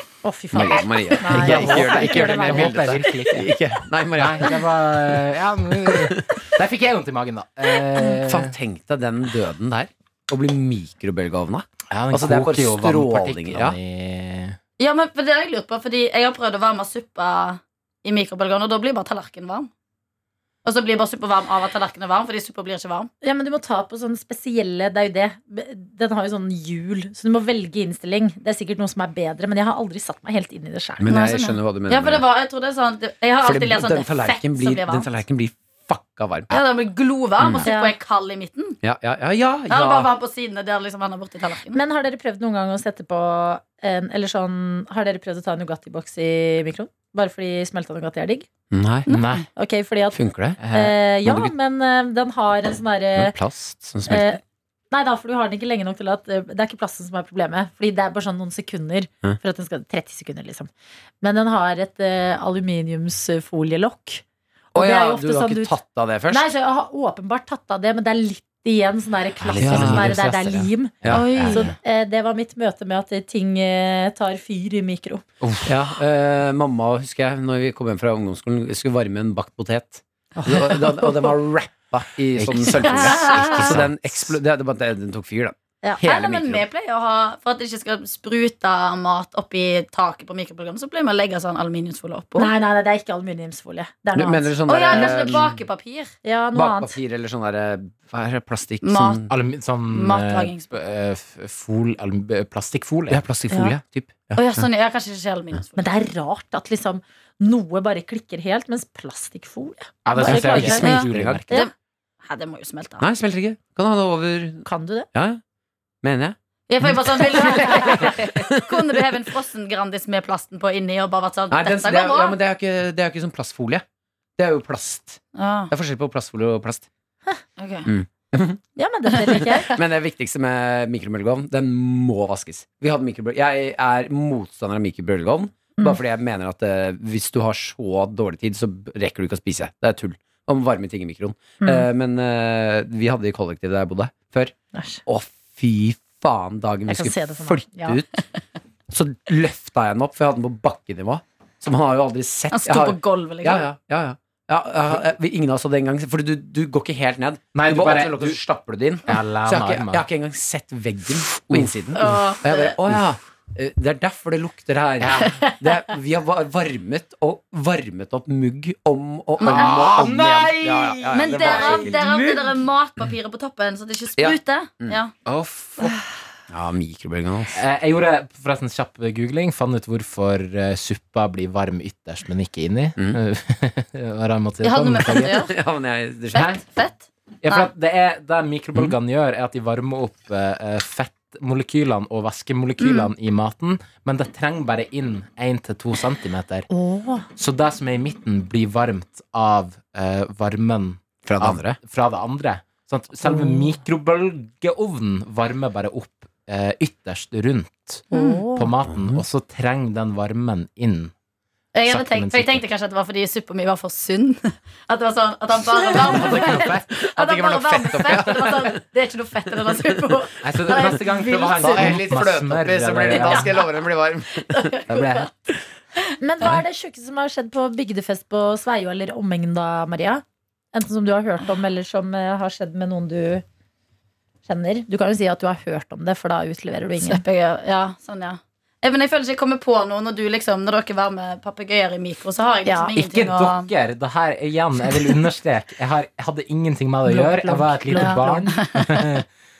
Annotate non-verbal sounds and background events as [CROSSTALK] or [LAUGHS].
Å, fy faen. Nei. Maria. Ikke, ikke gjør det. Ikke gjør det Nei, mer jeg håper bildete. jeg virkelig ikke. Ikke. Nei, Maria. Nei, det var eh, ja, men, Der fikk jeg vondt i magen, da. Eh, Faen, tenk deg den døden der. Å bli mikrobølgeovna. ja, den altså, det er bare koker jo stråling, vannpartiklene ja. i- Ja, men for det har jeg lurt på, fordi jeg har prøvd å varme suppa i mikrobølgeovnen, og da blir bare tallerkenen varm. Og så blir bare suppa varm av at tallerkenen er varm, fordi suppa blir ikke varm. Ja, men du må ta på sånne spesielle Det er jo det. Den har jo sånn hjul, så du må velge innstilling. Det er sikkert noe som er bedre, men jeg har aldri satt meg helt inn i det sjøl. Men Nei, jeg sånn, ja. skjønner hva du mener. Ja, for det var, jeg tror det er sånn Jeg har Fordi alltid lest sånn den effekt tallerkenen som blir, blir den varmt. tallerkenen blir fucka varm. Ja, den blir glovarm, og så Ja. får jeg kald i midten. Ja, ja, ja, ja, Ja. Eller bare ja. varm på sidene der liksom han er borti tallerkenen. Men har dere prøvd noen gang å sette på en, Eller sånn, har dere prøvd å ta en Nugatti-boks i mikroen? Bare fordi smelta Nugatti er digg? Nei. Nei. Ok, fordi at Funker det? eh, Ja, men men eh, den har en sånn Med derre plast som smelter? eh, Nei da, for du har den ikke lenge nok til at eh, Det er ikke plassen som er problemet. Fordi det er bare sånn noen sekunder. Ja. For at den skal, 30 sekunder, liksom. Men den har et eh, aluminiumsfolielokk. Å og det ja, er jo ofte du har sånn du- ikke tatt av det først? Nei, så jeg har åpenbart tatt av det, men det er litt igjen sånn der klassisk Ja, sånn der, litt der det er stress, lim. Ja. Så eh, det var mitt møte med at eh, ting eh, tar fyr i mikro. Ja, eh, mamma, husker jeg, når vi kom hjem fra ungdomsskolen, skulle varme en bakt potet. Og- da- Og den var rappa i sånn Ikke sant, sølvpose. ikke Så den sant. eksploderte bare at Den tok fyr, da. Ja. Hele Nei, nei, men vi mikroen. pleier å ha For at det ikke skal sprute mat oppi taket på mikroprogrammet, så pleier vi å legge sånn aluminiumsfolie oppå. Nei, nei, nei, det er ikke aluminiumsfolie. Det er Du noe mener annet. sånn Å ja, der, kanskje det er eh, bakepapir. Ja, noe annet. bakpapir eller sånn der eh, Hva er det, plastikk? Mat. Sånn, Alum, sånn Matlaging. eh, eh, f- fol, alum, eh, plastikkfolie. ja, plastikkfolie, typ. Å ja, sånn, ja, kanskje ikke aluminiumsfolie. Men det er rart at liksom noe bare klikker helt, mens plastikkfolie Ja, det synes jeg er Ikke Ja. smelter engang. Det, ja, det må jo smelte. Nei, smelter ikke. Kan ha det over Kan du det? Ja, ja. mener jeg. Ja, for jeg bare sånn, [LAUGHS] vil du, Kunne du heve en frossen Grandis med plasten på inni og bare vært sånn Nei, den, Dette det, er, går bra. ja, men det er jo ikke, det er jo ikke sånn plastfolie. Det er jo plast. Ah, Det er forskjell på plastfolie og plast. ok. Ja, men dette liker [LAUGHS] jeg. Men det viktigste med mikrobølgeovn, den må vaskes. Vi hadde mikrobøl- jeg er motstander av mikrobølgeovn, Mm. bare fordi jeg mener at eh, hvis du har så dårlig tid, så rekker du ikke å spise. Det er tull. Om varme ting i mikroen. Mm. Eh, men eh, vi hadde i kollektivet der jeg bodde før. Æsj. Å, fy faen, dagen vi Jeg kan se skulle det for meg. flytte Ja. ut. Så løfta jeg den opp, for jeg hadde den på bakkenivå. Som han har jo aldri sett. Han Jeg sto har- på gulvet, Mm. ja, liksom. ja, ja, ja. Ja, ja, vi- ingen av oss hadde engang For du, du går ikke helt ned. Nei, du du bare bare- åpner lokket, så slapper du det inn. Jeg Så jeg har, ikke, jeg armen. har ikke engang sett veggen på innsiden. Åh, Og jeg bare, å ja, eh, det er derfor det lukter her. Det er, vi har va- varmet og varmet opp mugg om og om og om igjen. Ja, ja, ja, ja, Men det var derav skikkelig. derav det der matpapiret på toppen, så det ikke Ja. spruter. Mm. Ja. Å, fuck. Ja, mikrobølgen altså. hans. Eh, Jeg gjorde forresten kjapp googling, fant ut hvorfor eh, suppa blir varm ytterst, men ikke inni. [LAUGHS] Mm. Rar måte å si det Jeg på, hadde noe men med fett å [LAUGHS] gjøre. Ja, men jeg, det skjer. Fett, fett. Ja, for at det, er, det Mm. mikrobølgene gjør, er at de varmer opp eh, eh, fettmolekylene og Mm. væskemolekylene i maten, men det trenger bare inn 1-2 cm. Åh. Så det som er i midten, blir varmt av eh, varmen Fra det av- andre. Fra det andre. Sånn at selve mikrobølgeovnen varmer bare opp eh, ytterst rundt på maten, og så trenger den varmen inn. Jeg, hadde Sakte, tenkt, men for jeg sikkert. tenkte kanskje at det var fordi suppa mi var for sunn. [LAUGHS] At det var sånn, at han bare [LAUGHS] At varmer det ikke var fett. At det han ikke var noe bare varmer fett oppi. fett. Det, var sånn, det er ikke noe fett i denne suppa. [LAUGHS] Nei, [LAUGHS] så neste gang prøv å henge Da er opp med smør eller- Ja. jeg love den blir varm. Da ble jeg- Men hva er det sjukeste som har skjedd på bygdefest på Sveio eller omegn da, Maria? Enten som du har hørt om, eller som eh, har skjedd med noen du kjenner. Du kan jo si at du har hørt om det, for da utleverer du ingen. Slipper jeg, ja, sånn, ja. Eh, Men jeg føler ikke jeg kommer på noe når, du liksom, når dere varmer papegøyer i mikro. Så har jeg Ja, liksom Ikke ingenting å dere. Det her igjen, jeg vil understreke. Jeg, har, jeg hadde ingenting med det å Blokk, gjøre. Jeg var et lite blokk, barn. [LAUGHS] Alle